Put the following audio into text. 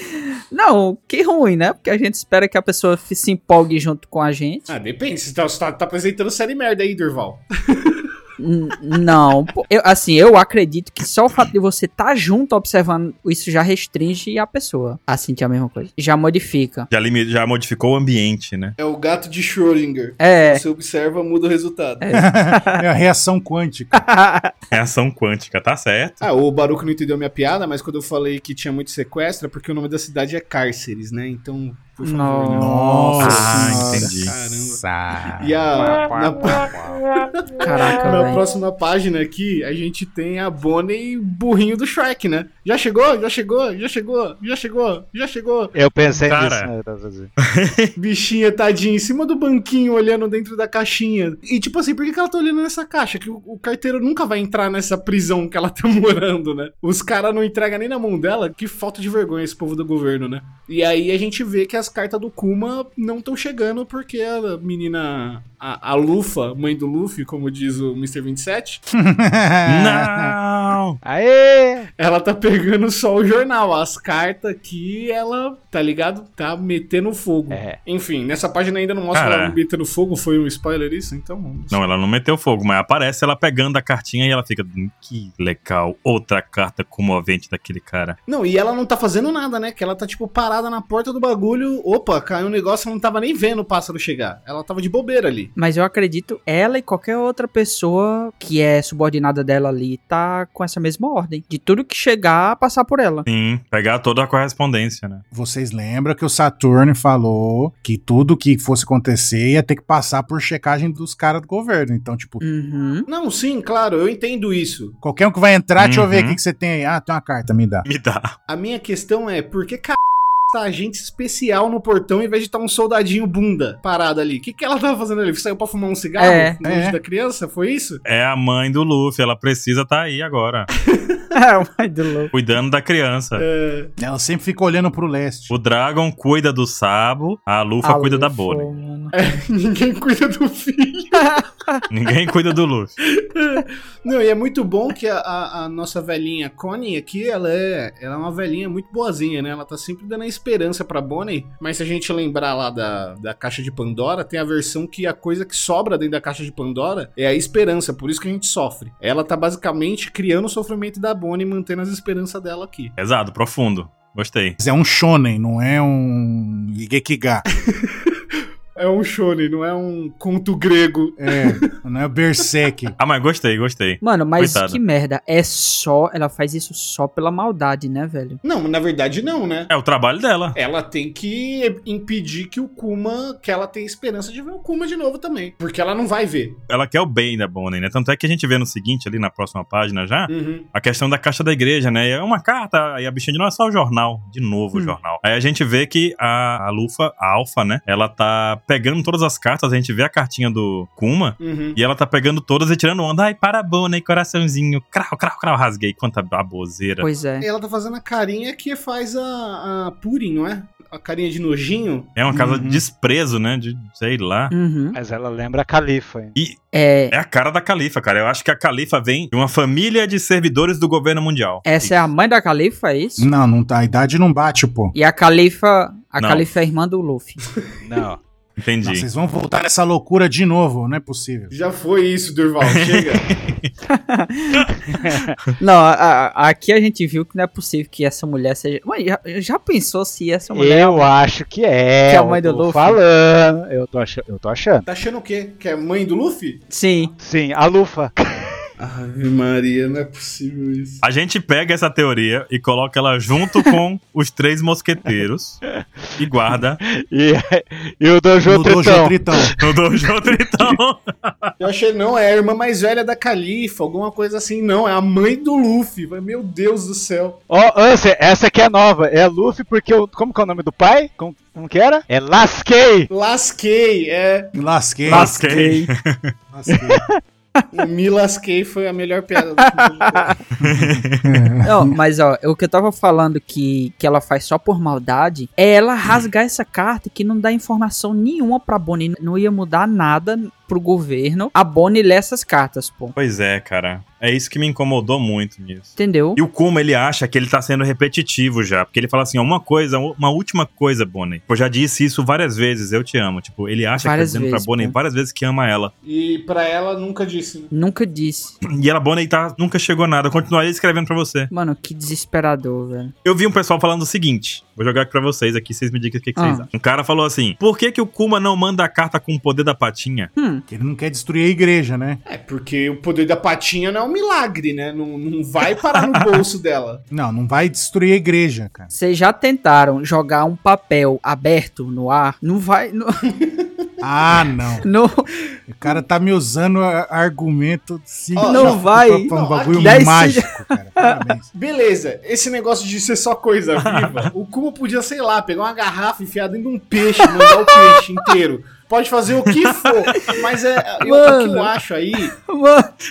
Não, que ruim, né? Porque a gente espera que a pessoa fi- se empolgue junto com a gente. Ah, depende. Você tá, você tá- tá apresentando série merda aí, Durval. N- Não, pô, eu- assim, eu acredito que só o fato de você estar junto observando isso já restringe a pessoa a sentir a mesma coisa. Já modifica. Já, limi- já modificou o ambiente, né? É o gato de Schrödinger. É. Você observa, muda o resultado. É a reação quântica. Reação É quântica, tá certo. Ah, o Baruco não entendeu minha piada, mas quando eu falei que tinha muito sequestro, é porque o nome da cidade é Cárceres, né? Então, por favor. né? Nossa. Ah, entendi. Caramba. E Ah, a, na, Caraca, na velho. próxima página aqui, a gente tem a Bonnie burrinho do Shrek, né? Já chegou? Já chegou? Já chegou? Já chegou? Já chegou? Eu pensei Cara. nisso, né? das vezes. Bichinha tadinha em cima do banquinho, olhando dentro da caixinha. E tipo assim, por que, que ela tá olhando nessa caixa? Que o, o carteiro nunca vai entrar nessa prisão que ela tá morando, né? Os caras não entregam nem na mão dela. Que falta de vergonha esse povo do governo, né? E aí a gente vê que as cartas do Kuma não estão chegando porque a menina, a, a Lufa, mãe do Luffy, como diz o Mr. 27, É. Não! Aê! Ela tá pegando só o jornal, as cartas que ela, tá ligado? Tá metendo fogo. É. Enfim, nessa página ainda não mostra Cara. ela metendo fogo, foi um spoiler isso, então. sei. Não, ela não meteu fogo, mas aparece ela pegando a cartinha e ela fica. "Hum, Que legal, outra carta comovente daquele cara. Não, e ela não tá fazendo nada, né? Que ela tá, tipo, parada na porta do bagulho. Opa, caiu um negócio, ela não tava nem vendo o pássaro chegar. Ela tava de bobeira ali. Mas eu acredito ela e qualquer outra pessoa que é subordinada dela ali tá com essa mesma ordem. De tudo que chegar, passar por ela. Sim, pegar toda a correspondência, né? Vocês lembram que o Saturno falou que tudo que fosse acontecer ia ter que passar por checagem dos caras do governo. Então, tipo, Uhum. Não, sim, claro, eu entendo isso. qualquer um que vai entrar, deixa eu ver Uhum. o que, que você tem aí. Ah, tem uma carta, me dá. Me dá. A minha questão é, por que c... tá agente especial no portão em vez de estar um soldadinho bunda parado ali? O que, que ela tava fazendo ali? Saiu pra fumar um cigarro É. no longe É. da criança? Foi isso? É a mãe do Luffy, ela precisa tá aí agora, É, do louco. cuidando da criança. É, Ela sempre fica olhando pro leste. O Dragon cuida do Sabo, a Lufa Ah, cuida da Luffy, Bonnie. mano. Ninguém cuida do filho. Ninguém cuida do Luffy. Não, e é muito bom que a, a- a nossa velhinha Connie aqui, ela é, ela é uma velhinha muito boazinha, né? Ela tá sempre dando a esperança pra Bonnie. Mas se a gente lembrar lá da, da caixa de Pandora, tem a versão que a coisa que sobra dentro da caixa de Pandora é a esperança, por isso que a gente sofre. Ela tá basicamente criando o sofrimento da Bonnie e mantendo as esperanças dela aqui. Pesado, profundo. Gostei. Mas é um shonen, não é um Igekiga. É um shonen, não é um conto grego. É, não é Berserk. Ah, mas gostei, gostei. Mano, mas Coitada. que merda. É só. Ela faz isso só pela maldade, né, velho? Não, na verdade não, né? É o trabalho dela. Ela tem que impedir que o Kuma, que ela tenha esperança de ver o Kuma de novo também. Porque ela não vai ver. Ela quer o bem da Bonnie, né? Tanto é que a gente vê no seguinte, ali na próxima página já, Uhum. a questão da caixa da igreja, né? É uma carta, aí a bichinha de não é só o jornal, de novo o Hum. jornal. Aí a gente vê que a, a Lufa, a Alfa, né? Ela tá pegando todas as cartas, a gente vê a cartinha do Kuma. Uhum. E ela tá pegando todas e tirando onda. Ai, para Bonnie, coraçãozinho. Crau, crau, crau. Rasguei. Quanta baboseira. Pois é. Ela tá fazendo a carinha que faz a, a Purim, não é? A carinha de nojinho. É uma casa Uhum. de desprezo, né? De sei lá. Uhum. Mas ela lembra a Califa, hein? É. É a cara da Califa, cara. Eu acho que a Califa vem de uma família de servidores do governo mundial. Essa é a mãe da Califa, é isso? Não, não tá, a idade não bate, pô. E a Califa. A Não. Califa é irmã do Luffy. Não. Entendi. Não, vocês vão voltar nessa loucura de novo, não é possível. Já foi isso, Durval. Chega. Não, a- a- aqui a gente viu que não é possível que essa mulher seja. Mãe, já, já pensou se essa mulher. Eu acho que é. Que é a mãe do eu tô Luffy. falando. Eu tô, achando, eu tô achando. é Tá achando o quê? Que é mãe do Luffy? Sim. Sim, a Lufa. Ave Maria, não é possível isso. A gente pega essa teoria e coloca ela junto com os três mosqueteiros e guarda E, e o Dojo No Tritão. Dojo Tritão. no Dojo Tritão. Eu achei, não, é a irmã mais velha da Califa, alguma coisa assim, não, é a mãe do Luffy. Mas, Meu Deus do céu. Ó, Ansem, essa aqui é nova. É Luffy porque o. Como que é o nome do pai? Como, como que era? É Lasquei! Lasquei, é. Lasquei. Lasquei. Lasquei. O Me lasquei foi a melhor piada do Não, mas ó, o que eu tava falando que, que ela faz só por maldade é ela rasgar essa carta que não dá informação nenhuma pra Bonnie. Não ia mudar nada pro governo. A Bonnie lê essas cartas, pô. Pois é, cara. É isso que me incomodou muito nisso. Entendeu? E o como ele acha que ele tá sendo repetitivo já. Porque ele fala assim, ó, uma coisa, uma última coisa, Bonnie. Eu já disse isso várias vezes, eu te amo. Tipo, ele acha Várias que tá dizendo pra vezes, Bonnie pô. várias vezes que ama ela. E pra ela nunca disse, né? Nunca disse. E ela, Bonnie, tá, nunca chegou a nada. Eu continuaria escrevendo pra você. Mano, que desesperador, velho. Eu vi um pessoal falando o seguinte, vou jogar aqui pra vocês aqui, vocês me digam o que, que Ah. vocês acham. Um cara falou assim, por que que o Kuma não manda a carta com o poder da patinha? Hum, Que ele não quer destruir a igreja, né? É, porque o poder da patinha não é um milagre, né? Não, não vai parar no bolso dela. Não, não vai destruir a igreja, cara. vocês já tentaram jogar um papel aberto no ar? Não vai. Não, Ah, não. não, O cara tá me usando a- argumento sim, Ó, não vai. Pra um Não, bagulho aqui. Dez mágico, cara. Parabéns. Beleza, esse negócio de ser só coisa viva, o Kuma podia, sei lá, pegar uma garrafa enfiada em um peixe, mandar o peixe inteiro. Pode fazer o que for, mas é, eu- o que eu Mano. acho aí mano.